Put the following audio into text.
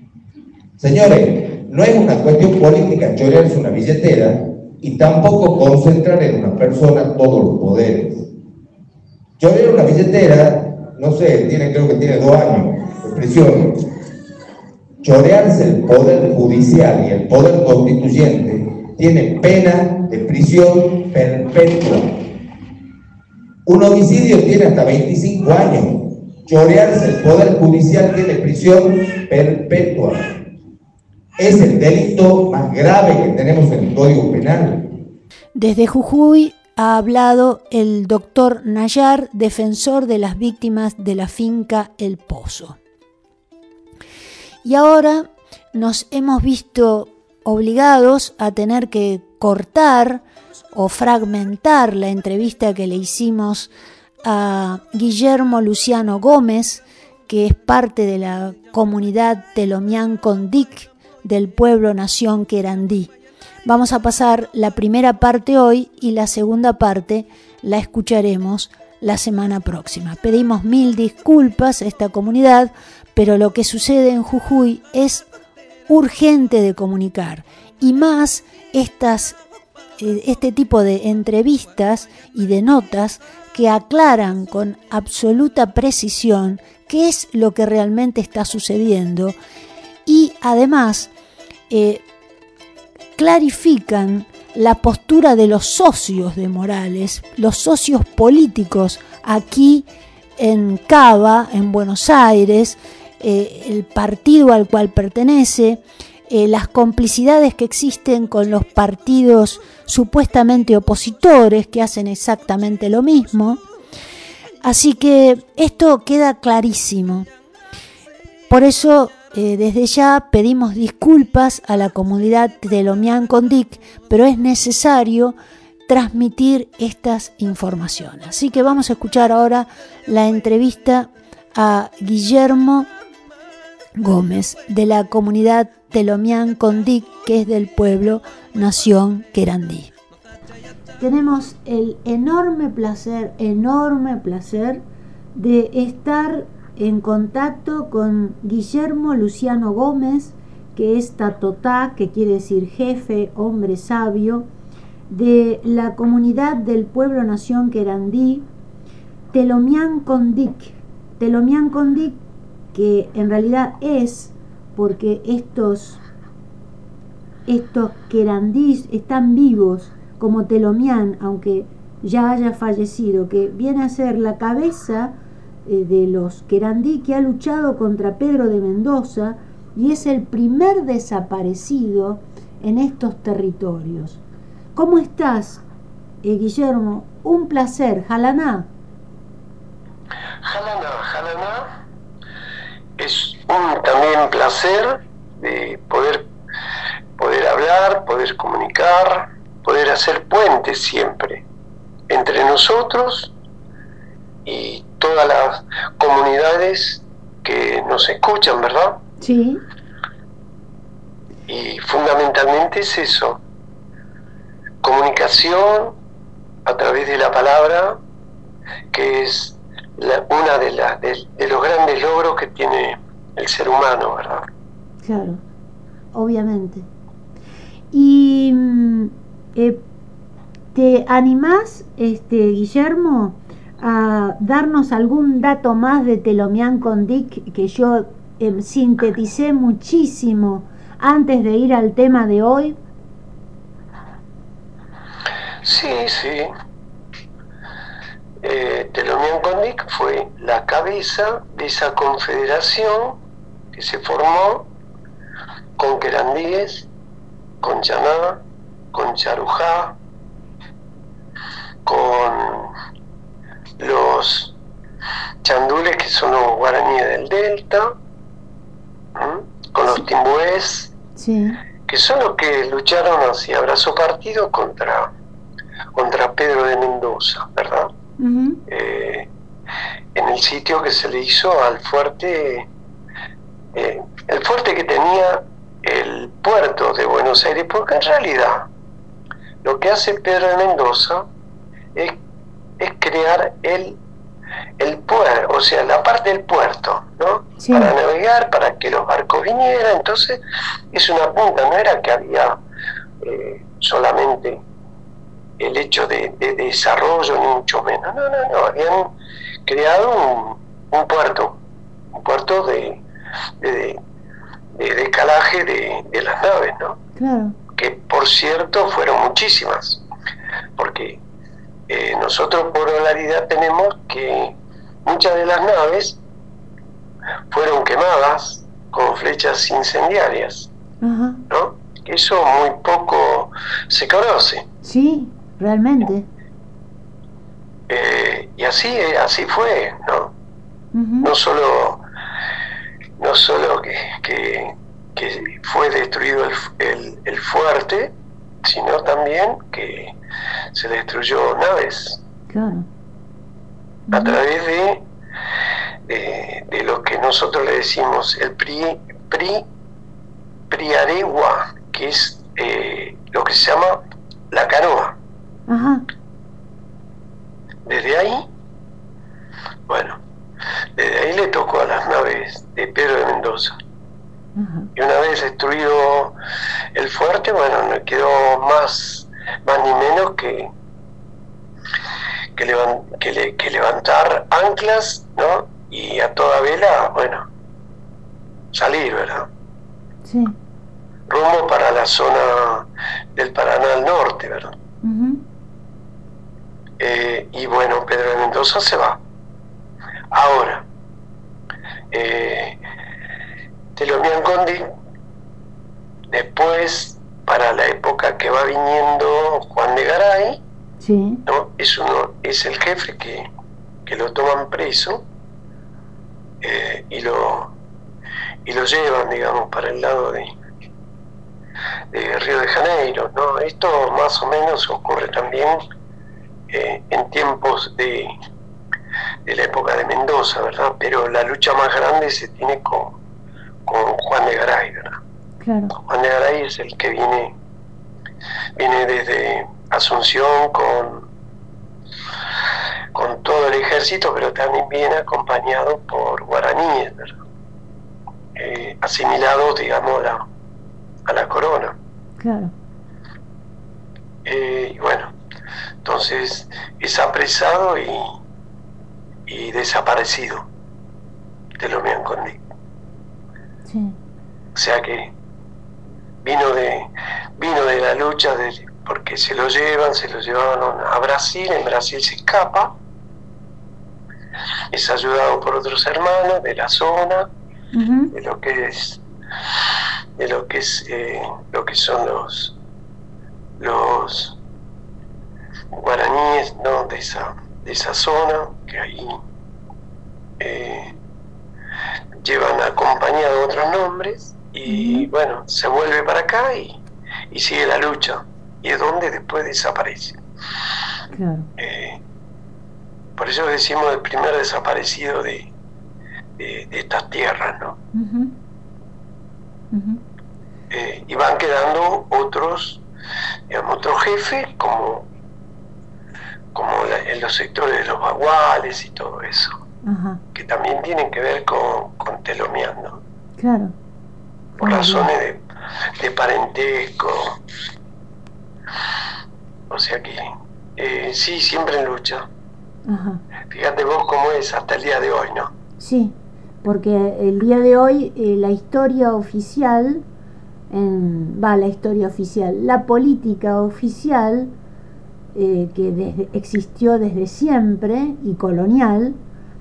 Señores, no es una cuestión política chorearse una billetera y tampoco concentrar en una persona todos los poderes. Chorear una billetera, no sé, tiene, creo que tiene dos años de prisión. Chorearse el poder judicial y el poder constituyente tiene pena de prisión perpetua. Un homicidio tiene hasta 25 años. Chorearse el Poder Judicial tiene prisión perpetua. Es el delito más grave que tenemos en el Código Penal. Desde Jujuy ha hablado el doctor Nayar, defensor de las víctimas de la finca El Pozo. Y ahora nos hemos visto obligados a tener que cortar o fragmentar la entrevista que le hicimos a Guillermo Luciano Gómez, que es parte de la comunidad Telomián Condic del pueblo Nación Querandí. Vamos a pasar la primera parte hoy y la segunda parte la escucharemos la semana próxima. Pedimos mil disculpas a esta comunidad, pero lo que sucede en Jujuy es urgente de comunicar y más estas eh, este tipo de entrevistas y de notas que aclaran con absoluta precisión qué es lo que realmente está sucediendo y además eh, clarifican la postura de los socios de Morales, los socios políticos aquí en Cava, en Buenos Aires, eh, el partido al cual pertenece, eh, las complicidades que existen con los partidos supuestamente opositores que hacen exactamente lo mismo. Así que esto queda clarísimo. Por eso eh, desde ya pedimos disculpas a la comunidad de Lomian Condic, pero es necesario transmitir estas informaciones. Así que vamos a escuchar ahora la entrevista a Guillermo Gómez de la comunidad Telomián Condic, que es del pueblo Nación Querandí. Tenemos el enorme placer, enorme placer de estar en contacto con Guillermo Luciano Gómez, que es Tatotá, que quiere decir jefe, hombre sabio, de la comunidad del pueblo Nación Querandí, Telomián Condic. Telomián Condic, que en realidad es porque estos, estos querandís están vivos como Telomián, aunque ya haya fallecido, que viene a ser la cabeza eh, de los Querandí que ha luchado contra Pedro de Mendoza y es el primer desaparecido en estos territorios. ¿Cómo estás, eh, Guillermo? Un placer, Jalaná. Jalaná, Jalaná, es un también placer de poder, poder hablar, poder comunicar, poder hacer puentes siempre entre nosotros y todas las comunidades que nos escuchan, ¿verdad? Sí. Y fundamentalmente es eso, comunicación a través de la palabra, que es una de, las de, los grandes logros que tiene el ser humano, ¿verdad? Claro, obviamente. Y mm, eh, te animás, este, Guillermo, a darnos algún dato más de Telomian con Dick que yo em, sinteticé muchísimo antes de ir al tema de hoy? Sí, sí. Eh, Telomian Dick fue la cabeza de esa confederación que se formó con Querandíes, con Chaná, con Charujá, con los chandules que son los guaraníes del delta, con los timbués, que son los que lucharon así, abrazó partido contra, contra Pedro de Mendoza, ¿verdad? Eh, en el sitio que se le hizo al fuerte, eh, el fuerte que tenía el puerto de Buenos Aires, porque en realidad lo que hace Pedro de Mendoza es es crear el, el puerto, o sea, la parte del puerto, ¿no? Para navegar, para que los barcos vinieran. Entonces, es una punta, no era que había eh, solamente el hecho de, desarrollo, ni mucho menos. No, no, no, habían creado un, puerto, un puerto de, de, de escalaje de, las naves, ¿no? Claro. Que por cierto fueron muchísimas, porque eh, nosotros por oralidad tenemos que muchas de las naves fueron quemadas con flechas incendiarias, ¿no? Eso muy poco se conoce. Sí, realmente. Eh, y así, así fue, ¿no? No solo, no solo que, que, fue destruido el, el fuerte, sino también que se destruyó naves. A través de, de, lo que nosotros le decimos el pri, pri, priaregua, que es eh, lo que se llama la canoa. Desde ahí, bueno, desde ahí le tocó a las naves de Pedro de Mendoza. Y una vez destruido el fuerte, bueno, no quedó más más ni menos que, que, levantar anclas, ¿no? Y a toda vela, bueno, salir, ¿verdad? Sí. Rumbo para la zona del Paraná al norte, ¿verdad? Eh, y bueno, Pedro de Mendoza se va. Ahora, eh, Telomian Gondi, después para la época que va viniendo Juan de Garay, ¿no? es, uno, es el jefe que, lo toman preso eh, y, lo, y lo llevan, digamos, para el lado de, de Río de Janeiro. ¿no? Esto más o menos ocurre también eh, en tiempos de, de la época de Mendoza, ¿verdad? Pero la lucha más grande se tiene con, con Juan de Garay, ¿verdad? Juan de Garay es el que viene, viene desde Asunción con, con todo el ejército, pero también viene acompañado por guaraníes, eh, asimilados, digamos, a, a la corona. Claro. Eh, y bueno, entonces es apresado y, y desaparecido de lo Condí. Sí. O sea que vino de, vino de la lucha de, porque se lo llevan, se lo llevaron a Brasil, en Brasil se escapa, es ayudado por otros hermanos de la zona, de lo que es de lo que es eh, lo que son los los guaraníes ¿no? de esa de esa zona que ahí eh, llevan acompañado otros nombres y bueno, se vuelve para acá y, sigue la lucha. Y es donde después desaparece. Eh, por eso decimos el primer desaparecido de, de, estas tierras, ¿no? Eh, y van quedando otros, digamos, otros jefes como, como en los sectores de los baguales y todo eso, que también tienen que ver con, con telomeando. Claro. Por razones de, parentesco. O sea que eh, sí, siempre en lucha. Fíjate vos cómo es hasta el día de hoy, ¿no? Sí, porque el día de hoy eh, la historia oficial, va la historia oficial, la política oficial eh, que existió desde siempre y colonial,